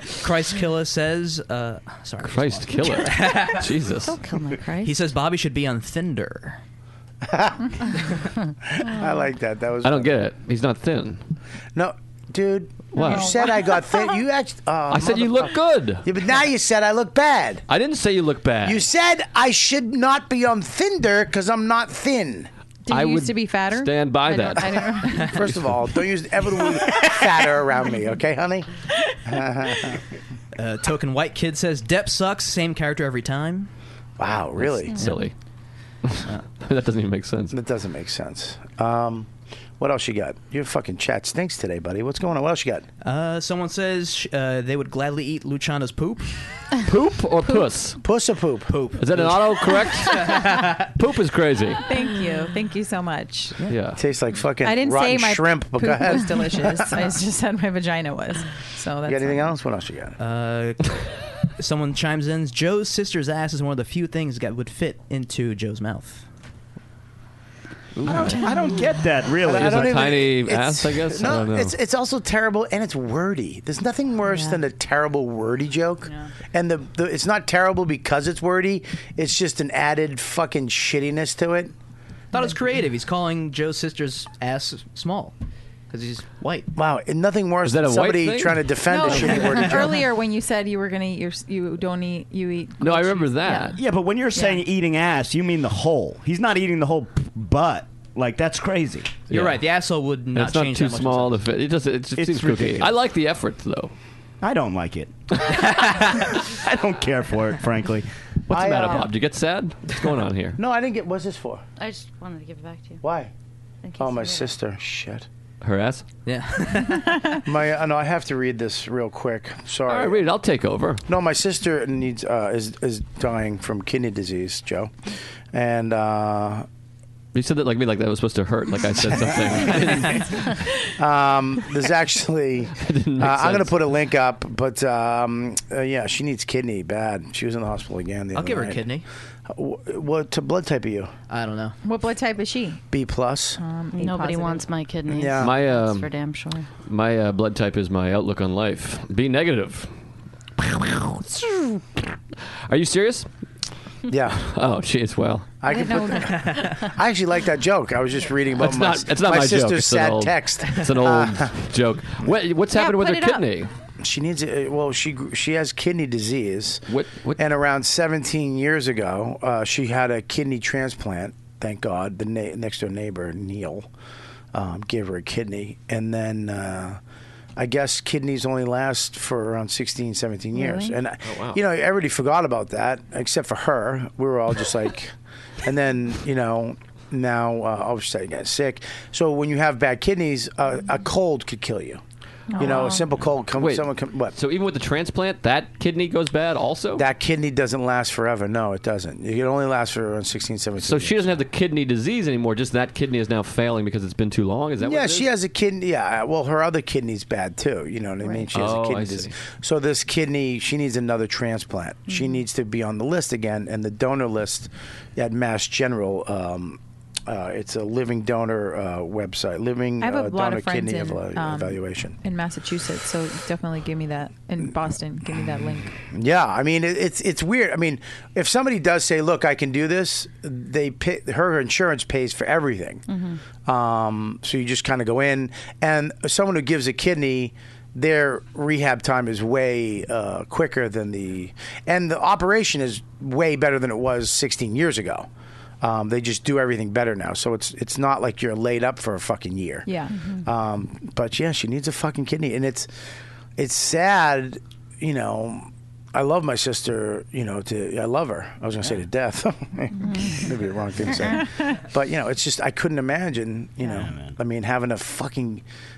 Christ Killer says, uh, sorry. Christ Killer. Jesus. Don't kill my Christ. He says Bobby should be on Thinder. I like that. That was. I don't get it. He's not thin. No, dude. What? You said I got thin. You actually. Oh, I said you look good. Yeah, but now you said I look bad. I didn't say you look bad. You said I should not be on Tinder because I'm not thin. Did you I used would to be fatter? stand by I don't- that. I don't know. First of all, don't use ever the word fatter around me, okay, honey? Uh, token White Kid says Depp sucks. Same character every time. Wow, really? That's silly. that doesn't even make sense. That doesn't make sense. Um, what else you got? Your fucking chat stinks today, buddy. What's going on? What else you got? Uh, someone says sh- uh, they would gladly eat Luciana's poop. Poop or puss? Puss or poop? Poop. Is that an auto correct? Poop is crazy. Thank you. Thank you so much. Yeah. Tastes like fucking I didn't say rotten my shrimp, but poop go ahead. was delicious. I just said my vagina was. So that's you got anything else? What else you got? Uh, someone chimes in. Joe's sister's ass is one of the few things that would fit into Joe's mouth. I don't, I don't get that really. It's a tiny it's- ass, I guess. I No, don't know. it's it's also terrible and it's wordy. There's nothing worse than a terrible wordy joke. And the, the it's not terrible because it's wordy. It's just an added fucking shittiness to it. Thought it was creative. He's calling Joe's sister's ass small because he's white. Wow, and nothing worse that than a white somebody thing? trying to defend a No. shitty wordy joke. Earlier, when you said you were gonna eat your, you don't eat, you eat. No, I remember Yeah. but when you're saying eating ass, you mean the whole. He's not eating the whole p- butt. Like that's crazy. You're right. The asshole would And not it's not change too that much. small to fit. It just it just It's seems cookie. ridiculous. I like the effort though. I don't like it. I don't care for it, frankly. What's I, the matter, uh, Bob? Did you get sad? What's going on here? No, I didn't get. What's this for? I just wanted to give it back to you. Why? In case Oh, you my read it. sister. Shit. Her ass. Yeah. My, uh, no, I have to read this real quick. Sorry. All right, read it. I'll take over. No, my sister needs uh, is is dying from kidney disease, Joe, and uh, You said that like me, like that was supposed to hurt. Like I said something. um, there's actually, make uh, I'm going sense. to put a link up, but um, uh, yeah, she needs kidney bad. She was in the hospital again. The I'll other give her night. kidney. Uh, wh- What to blood type are you? I don't know. What blood type is she? B plus. Nobody wants my kidneys. Yeah. My, That's um, for damn sure. my uh, blood type is my outlook on life. Be negative. Are you serious? Yeah. Oh, jeez. Well, I can put. I actually like that joke. I was just reading about it's my, not. It's not my, sister's joke. It's an sad old- text. It's an old Uh, joke. What, what's happened with her put it up. kidney? She needs it. Well, she she has kidney disease. What, what? And around 17 years ago, uh, she had a kidney transplant. Thank God. The na- next door neighbor Neil um, gave her a kidney, and then. Uh, I guess kidneys only last for around 16, 17 years. Really? And, I- Oh, wow. you know, everybody forgot about that except for her. We were all just like, and then, you know, now uh, all of a sudden you got sick. So when you have bad kidneys, uh, a cold could kill you. You know, Oh. a simple cold. Come, Wait. someone come. What? So even with the transplant, that kidney goes bad also. That kidney doesn't last forever. No, it doesn't. It can only last for around 16, 17. So she doesn't have the kidney disease anymore. Just that kidney is now failing because it's been too long. Is that yeah, what it is? she has a kidney. Yeah, well, her other kidney's bad too. You know what I mean? She has a Oh, I kidney see. disease. So this kidney, she needs another transplant. She Mm-hmm. needs to be on the list again, and the donor list at Mass General. Um, uh, it's a living donor uh, website, living I have a uh, lot donor of friends kidney in, evalu- um, evaluation. in Massachusetts, so definitely give me that. In Boston, give me that link. Yeah, I mean it, it's it's weird. I mean, if somebody does say, "Look, I can do this," they pay, her insurance pays for everything. Um, so you just kind of go in, and someone who gives a kidney, their rehab time is way uh, quicker than the, and the operation is way better than it was 16 years ago. Um, they just do everything better now, so it's it's not like you're laid up for a fucking year. Yeah. Um, but yeah, she needs a fucking kidney, and it's it's sad. You know, I love my sister. You know, to I love her. I was gonna say to death. Maybe the wrong thing to say. But you know, it's just I couldn't imagine. You know, I mean, having a fucking